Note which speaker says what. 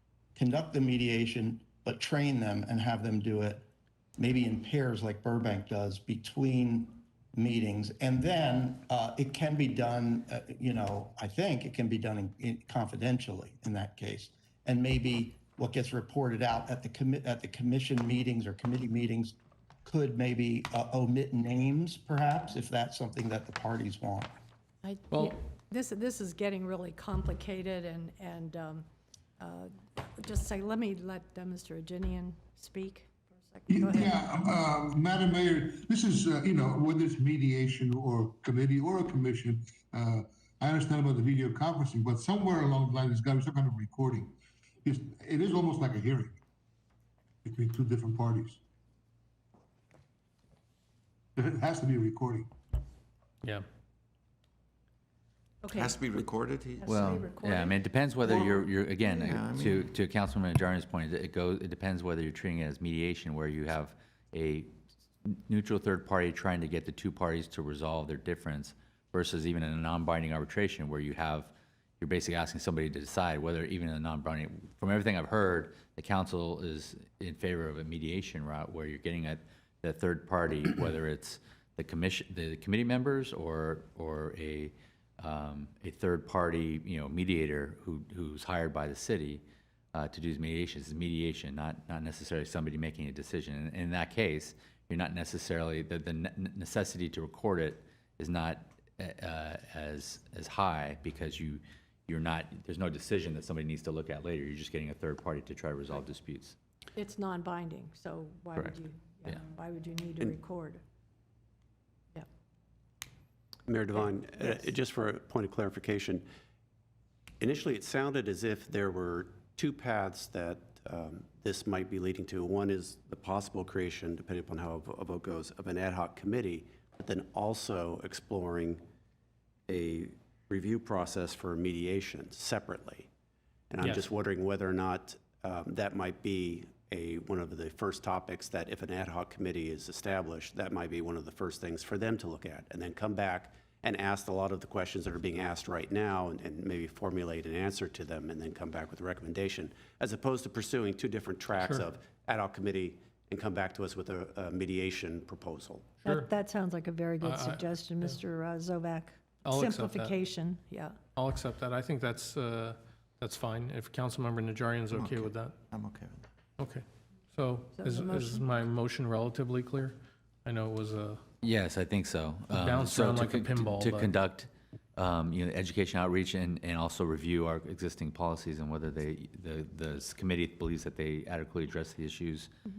Speaker 1: conduct the mediation, but train them and have them do it maybe in pairs like Burbank does between meetings. And then uh, it can be done, uh, you know, I think it can be done in- in- confidentially in that case. And maybe what gets reported out at the commit, at the commission meetings or committee meetings could maybe uh, omit names perhaps, if that's something that the parties want.
Speaker 2: I,
Speaker 3: Well-
Speaker 2: this, this is getting really complicated and, and um, uh, just say, let me let uh, Mr. Ajinian speak for a second. Go ahead.
Speaker 4: Yeah, um, uh, Madam Mayor, this is, uh, you know, whether it's mediation or committee or a commission, uh, I understand about the video conferencing, but somewhere along the line, there's got to be some kind of recording. It's, it is almost like a hearing between two different parties. There has to be a recording.
Speaker 3: Yeah.
Speaker 2: Okay,
Speaker 5: Has to be recorded? He-
Speaker 2: Has to be
Speaker 6: Well, yeah, I
Speaker 2: recorded.
Speaker 6: mean, it depends whether you're, you're, again,
Speaker 5: yeah, I
Speaker 6: uh, to, to Councilman Najarian's point, it goes, it depends whether you're treating it as mediation, where you have a neutral third party trying to get the two parties to resolve their difference versus even in a non-binding arbitration where you have, you're basically asking somebody to decide whether even in a non-binding, from everything I've heard, the council is in favor of a mediation route where you're getting at the third party, whether it's the commission, the committee members or, or a, um, a third party, you know, mediator who, who's hired by the city uh, to do these mediations. It's mediation, not, not necessarily somebody making a decision. And in that case, you're not necessarily, the, the ne- necessity to record it is not uh, uh, as, as high because you, you're not, there's no decision that somebody needs to look at later. You're just getting a third party to try to resolve disputes.
Speaker 2: it's non-binding, so why would
Speaker 6: Correct.
Speaker 2: you, yeah,
Speaker 6: Yeah.
Speaker 2: why would you need to record? Yeah,
Speaker 7: Mayor Devine, uh, just for a point of clarification, initially, it sounded as if there were two paths that um, this might be leading to. One is the possible creation, depending upon how a vote goes, of an ad hoc committee, but then also exploring a review process for mediation separately. And I'm
Speaker 3: Yes.
Speaker 7: just wondering whether or not um, that might be a, one of the first topics that if an ad hoc committee is established, that might be one of the first things for them to look at, and then come back and ask a lot of the questions that are being asked right now, and- and maybe formulate an answer to them, and then come back with a recommendation, as opposed to pursuing two different tracks of ad hoc committee and come back to us with a a mediation proposal.
Speaker 3: Sure.
Speaker 2: that, that sounds like a very good suggestion, Mr. uh, Zovac.
Speaker 3: I'll accept that.
Speaker 2: Simplification, yeah.
Speaker 3: I'll accept that. I think that's, uh, that's fine. If Councilmember Najarian's okay with that.
Speaker 5: I'm okay with that.
Speaker 3: Okay. So
Speaker 2: that
Speaker 3: is,
Speaker 2: the
Speaker 3: is my motion relatively clear? I know it was a,
Speaker 6: Yes, I think so. Um,
Speaker 3: bounced
Speaker 6: so
Speaker 3: around
Speaker 6: to
Speaker 3: like a
Speaker 6: con- to-
Speaker 3: pinball,
Speaker 6: To
Speaker 3: but-
Speaker 6: conduct, um, you know, education outreach and, and also review our existing policies and whether they, the, the s- committee believes that they adequately address the issues.